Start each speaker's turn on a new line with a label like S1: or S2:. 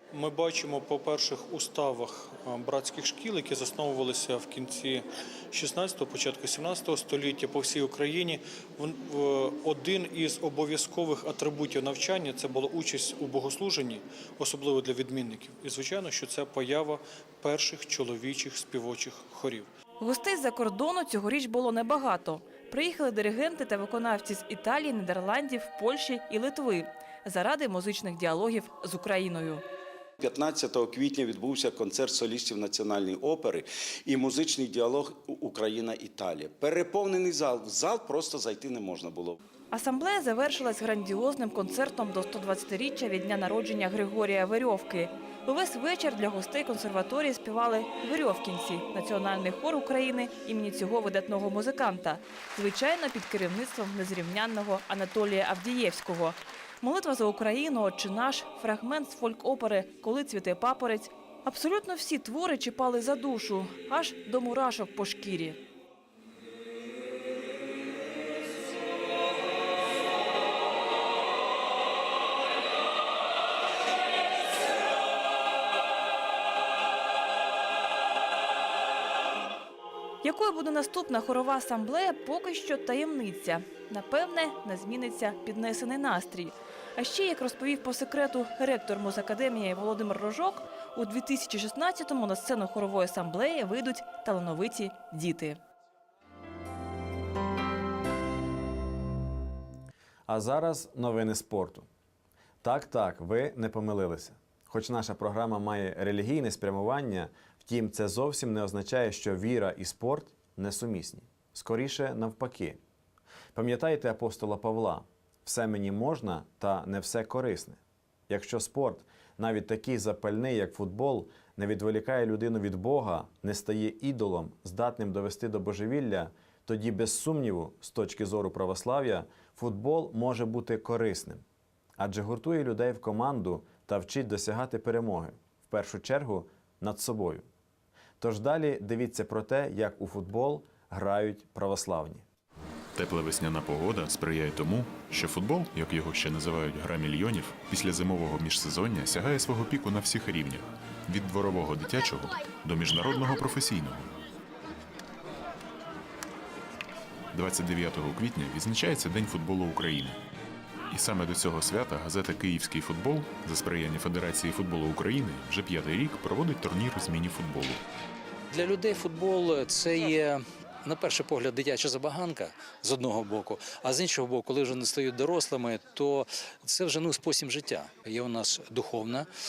S1: Ми бачимо по перших уставах братських шкіл, які засновувалися в кінці 16-го, початку 17-го століття по всій Україні. в- Один із обов'язкових атрибутів навчання це була участь у богослуженні, особливо для відмінників. І звичайно, що це поява перших чоловічих співочих хорів.
S2: Гостей з-за кордону цьогоріч було небагато. Приїхали диригенти та виконавці з Італії, Нідерландів, Польщі і Литви заради музичних діалогів з Україною.
S3: 15 квітня відбувся концерт солістів національної опери і музичний діалог Україна-Італія. Переповнений зал. В зал просто зайти не можна було.
S2: Асамблея завершилась грандіозним концертом до 120-річчя від дня народження Григорія Верьовки. Увесь вечір для гостей консерваторії співали Верьовкінці, національний хор України імені цього видатного музиканта, звичайно, під керівництвом незрівнянного Анатолія Авдієвського. Молитва за Україну, «Отче наш, фрагмент з фольк-опери Коли цвіте папорець. Абсолютно всі твори чіпали за душу, аж до мурашок по шкірі. Якою буде наступна хорова асамблея, поки що таємниця. Напевне, не зміниться піднесений настрій. А ще, як розповів по секрету ректор Музакадемії Володимир Рожок, у 2016-му на сцену хорової асамблеї вийдуть талановиті діти.
S4: А зараз новини спорту. Так, так, ви не помилилися. Хоч наша програма має релігійне спрямування, втім, це зовсім не означає, що віра і спорт несумісні. Скоріше навпаки. Пам'ятаєте апостола Павла: все мені можна, та не все корисне. Якщо спорт, навіть такий запальний, як футбол, не відволікає людину від Бога, не стає ідолом, здатним довести до божевілля, тоді, без сумніву, з точки зору православ'я, футбол може бути корисним, адже гуртує людей в команду та вчить досягати перемоги, в першу чергу над собою. Тож далі дивіться про те, як у футбол грають православні.
S5: Тепла весняна погода сприяє тому, що футбол, як його ще називають гра мільйонів, після зимового міжсезоння сягає свого піку на всіх рівнях від дворового дитячого до міжнародного професійного. 29 квітня відзначається День футболу України. І саме до цього свята газета Київський футбол за сприяння Федерації футболу України вже п'ятий рік проводить турнір з міні-футболу.
S6: Для людей футбол це є. На перший погляд, дитяча забаганка з одного боку, а з іншого боку, коли вже не стають дорослими, то це вже ну спосіб життя. Є у нас духовна